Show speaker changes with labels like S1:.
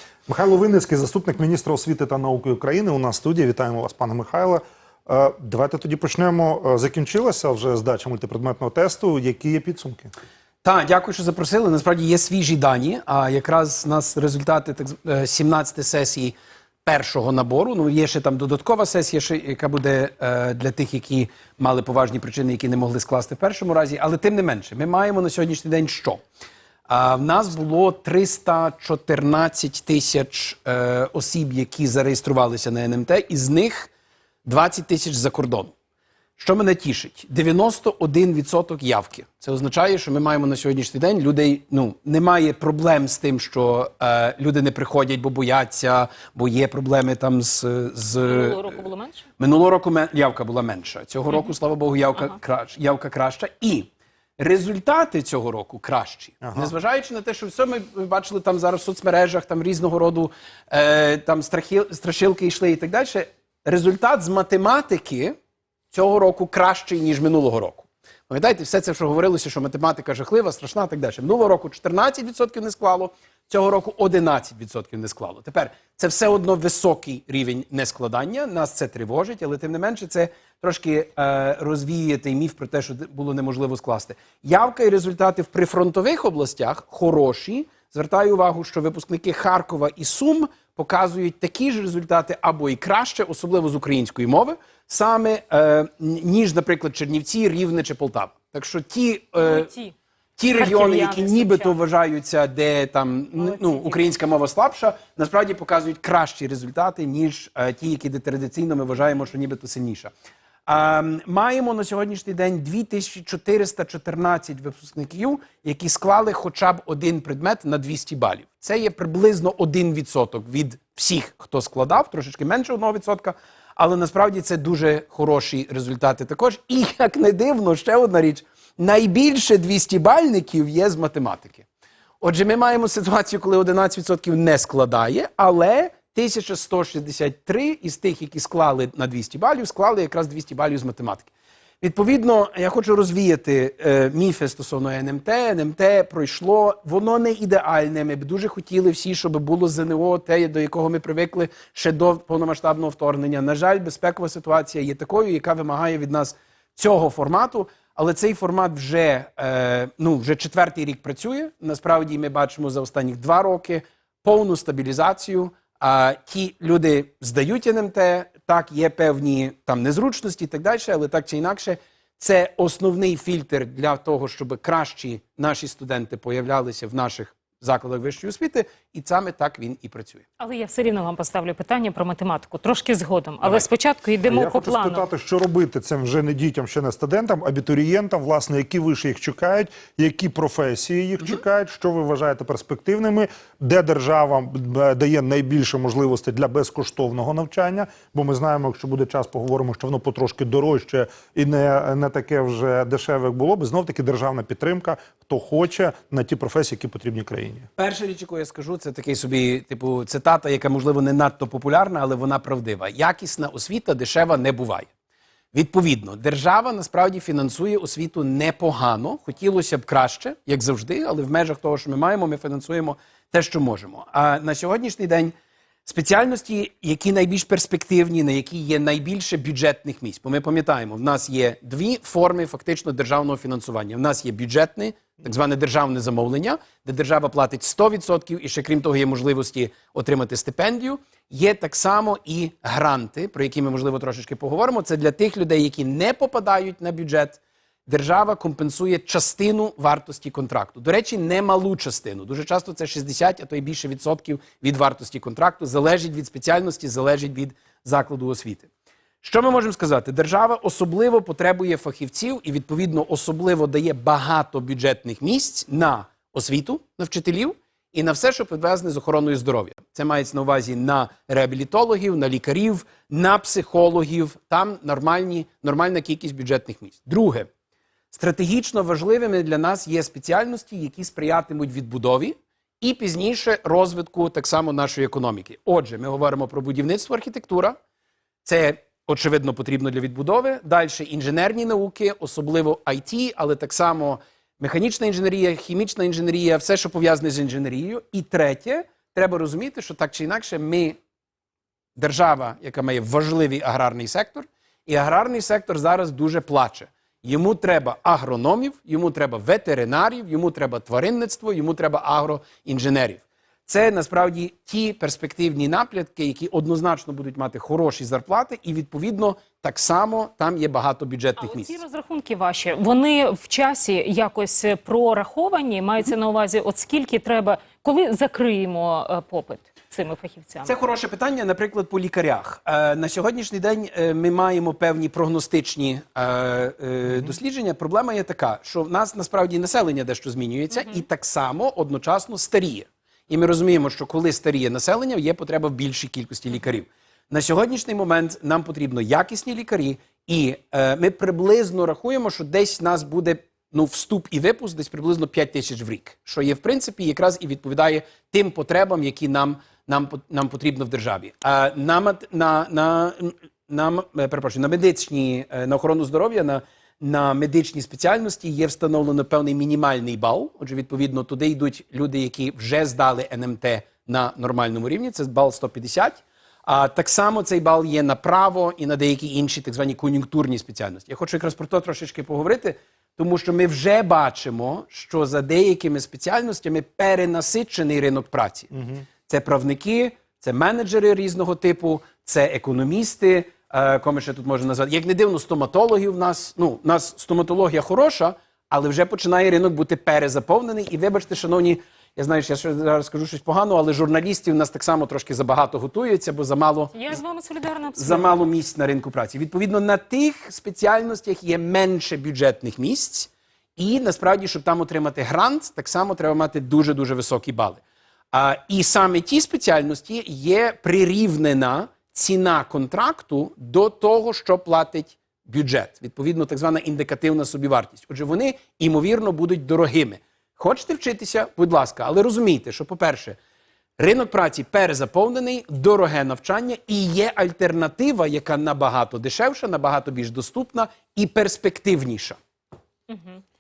S1: Михайло Винницький, заступник міністра освіти та науки України. У нас студії. Вітаємо вас, пане Михайле. Е, Давайте тоді почнемо. Е, Закінчилася вже здача мультипредметного тесту. Які є підсумки?
S2: Так, дякую, що запросили. Насправді є свіжі дані. А якраз у нас результати так з- е, 17 сесії першого набору. Ну є ще там додаткова сесія, ще, яка буде е, для тих, які мали поважні причини, які не могли скласти в першому разі. Але тим не менше, ми маємо на сьогоднішній день що? А в нас було 314 тисяч е, осіб, які зареєструвалися на НМТ, із них 20 тисяч за кордону. Що мене тішить? 91% явки. Це означає, що ми маємо на сьогоднішній день людей. Ну немає проблем з тим, що е, люди не приходять, бо бояться, бо є проблеми там з. з...
S3: Минулого року було менше.
S2: Минулого року ме- явка була менша. Цього року, слава Богу, явка, кращ, явка краща. І результати цього року кращі. Незважаючи на те, що все ми бачили там зараз в соцмережах, там різного роду е, там страхіл, страшилки йшли і так далі. Результат з математики цього року кращий, ніж минулого року. Пам'ятаєте, все це, що говорилося, що математика жахлива, страшна так далі. Минулого року 14% не склало, цього року 11% не склало. Тепер це все одно високий рівень нескладання. Нас це тривожить, але тим не менше, це трошки е, розвіює той міф про те, що було неможливо скласти. Явка і результати в прифронтових областях хороші. Звертаю увагу, що випускники Харкова і Сум показують такі ж результати або і краще, особливо з української мови, саме е, ніж, наприклад, Чернівці, Рівне чи Полтава. Так що ті, е,
S3: Ті.
S2: ті регіони, які нібито вважаються, де там ну, українська мова слабша, насправді показують кращі результати, ніж е, ті, які де традиційно ми вважаємо, що нібито сильніша. А, м, маємо на сьогоднішній день 2414 випускників, які склали хоча б один предмет на 200 балів. Це є приблизно 1% від всіх, хто складав, трошечки менше 1%, але насправді це дуже хороші результати також. І як не дивно, ще одна річ: найбільше 200 бальників є з математики. Отже, ми маємо ситуацію, коли 11% не складає, але 1163 із тих, які склали на 200 балів, склали якраз 200 балів з математики. Відповідно, я хочу розвіяти е, міфи стосовно НМТ. НМТ пройшло, воно не ідеальне. Ми б дуже хотіли всі, щоб було ЗНО, те, до якого ми привикли ще до повномасштабного вторгнення. На жаль, безпекова ситуація є такою, яка вимагає від нас цього формату. Але цей формат вже, е, ну, вже четвертий рік працює. Насправді ми бачимо за останні два роки повну стабілізацію. А ті люди здають НМТ, так, є певні там незручності і так далі, але так чи інакше, це основний фільтр для того, щоб кращі наші студенти появлялися в наших закладах вищої освіти, і саме так він і працює.
S3: Але я все рівно вам поставлю питання про математику трошки згодом. Але
S2: Давайте.
S3: спочатку йдемо
S1: Я
S3: по
S1: хочу
S3: плану.
S1: спитати, що робити цим вже не дітям, ще не студентам, абітурієнтам, власне, які виші їх чекають, які професії їх чекають, що ви вважаєте перспективними, де держава е, дає найбільше можливостей для безкоштовного навчання. Бо ми знаємо, якщо буде час, поговоримо, що воно потрошки дорожче і не, не таке вже дешеве, як було б. Знов таки державна підтримка, хто хоче на ті професії, які потрібні країні.
S2: Перша річ, яку я скажу, це такий собі, типу, цитата, яка можливо не надто популярна, але вона правдива. Якісна освіта дешева не буває. Відповідно, держава насправді фінансує освіту непогано. Хотілося б краще, як завжди, але в межах того, що ми маємо, ми фінансуємо те, що можемо. А на сьогоднішній день спеціальності, які найбільш перспективні, на які є найбільше бюджетних місць. Бо ми пам'ятаємо, в нас є дві форми фактично державного фінансування. В нас є бюджетне, так зване державне замовлення, де держава платить 100%, і ще крім того, є можливості отримати стипендію. Є так само і гранти, про які ми можливо трошечки поговоримо. Це для тих людей, які не попадають на бюджет. Держава компенсує частину вартості контракту. До речі, немалу частину. Дуже часто це 60, а то й більше відсотків від вартості контракту. Залежить від спеціальності, залежить від закладу освіти. Що ми можемо сказати? Держава особливо потребує фахівців і, відповідно, особливо дає багато бюджетних місць на освіту, на вчителів і на все, що пов'язане з охороною здоров'я. Це мається на увазі на реабілітологів, на лікарів, на психологів. Там нормальні, нормальна кількість бюджетних місць. Друге, Стратегічно важливими для нас є спеціальності, які сприятимуть відбудові і пізніше розвитку так само нашої економіки. Отже, ми говоримо про будівництво, архітектура. Це очевидно потрібно для відбудови. Далі інженерні науки, особливо IT, але так само механічна інженерія, хімічна інженерія, все, що пов'язане з інженерією. І третє, треба розуміти, що так чи інакше ми держава, яка має важливий аграрний сектор, і аграрний сектор зараз дуже плаче. Йому треба агрономів, йому треба ветеринарів, йому треба тваринництво, йому треба агроінженерів. Це насправді ті перспективні наплятки, які однозначно будуть мати хороші зарплати, і відповідно так само там є багато
S3: А
S2: бюджетних місць.
S3: розрахунки ваші, вони в часі якось прораховані. Мається на увазі, от скільки треба, коли закриємо е, попит цими фахівцями?
S2: Це хороше питання, наприклад, по лікарях. Е, на сьогоднішній день е, ми маємо певні прогностичні е, е, дослідження. Проблема є така, що в нас насправді населення дещо змінюється, і так само одночасно старіє. І ми розуміємо, що коли старіє населення, є потреба в більшій кількості лікарів. На сьогоднішній момент нам потрібно якісні лікарі, і е, ми приблизно рахуємо, що десь нас буде ну, вступ і випуск десь приблизно 5 тисяч в рік, що є в принципі якраз і відповідає тим потребам, які нам, нам, нам потрібно в державі. А на, на, на, на, е, перепрошую, на медичні, е, на охорону здоров'я, на, на медичні спеціальності є встановлено певний мінімальний бал. Отже, відповідно, туди йдуть люди, які вже здали НМТ на нормальному рівні. Це бал 150. А так само цей бал є на право і на деякі інші так звані кон'юнктурні спеціальності. Я хочу якраз про то трошечки поговорити, тому що ми вже бачимо, що за деякими спеціальностями перенасичений ринок праці. Це правники, це менеджери різного типу, це економісти. Е, кому ще тут можна назвати? Як не дивно, стоматологів в нас. Ну, у нас стоматологія хороша, але вже починає ринок бути перезаповнений. І вибачте, шановні, я знаю, що я ще зараз скажу щось погано, але журналістів у нас так само трошки забагато готуються, бо замало
S3: Я з вами солідарна абсолютно.
S2: замало місць на ринку праці. Відповідно, на тих спеціальностях є менше бюджетних місць, і насправді, щоб там отримати грант, так само треба мати дуже дуже високі бали. А, і саме ті спеціальності є прирівнена ціна контракту до того, що платить бюджет. Відповідно, так звана індикативна собівартість. Отже, вони ймовірно будуть дорогими. Хочете вчитися, будь ласка, але розумійте, що, по-перше, Ринок праці перезаповнений, дороге навчання і є альтернатива, яка набагато дешевша, набагато більш доступна і перспективніша.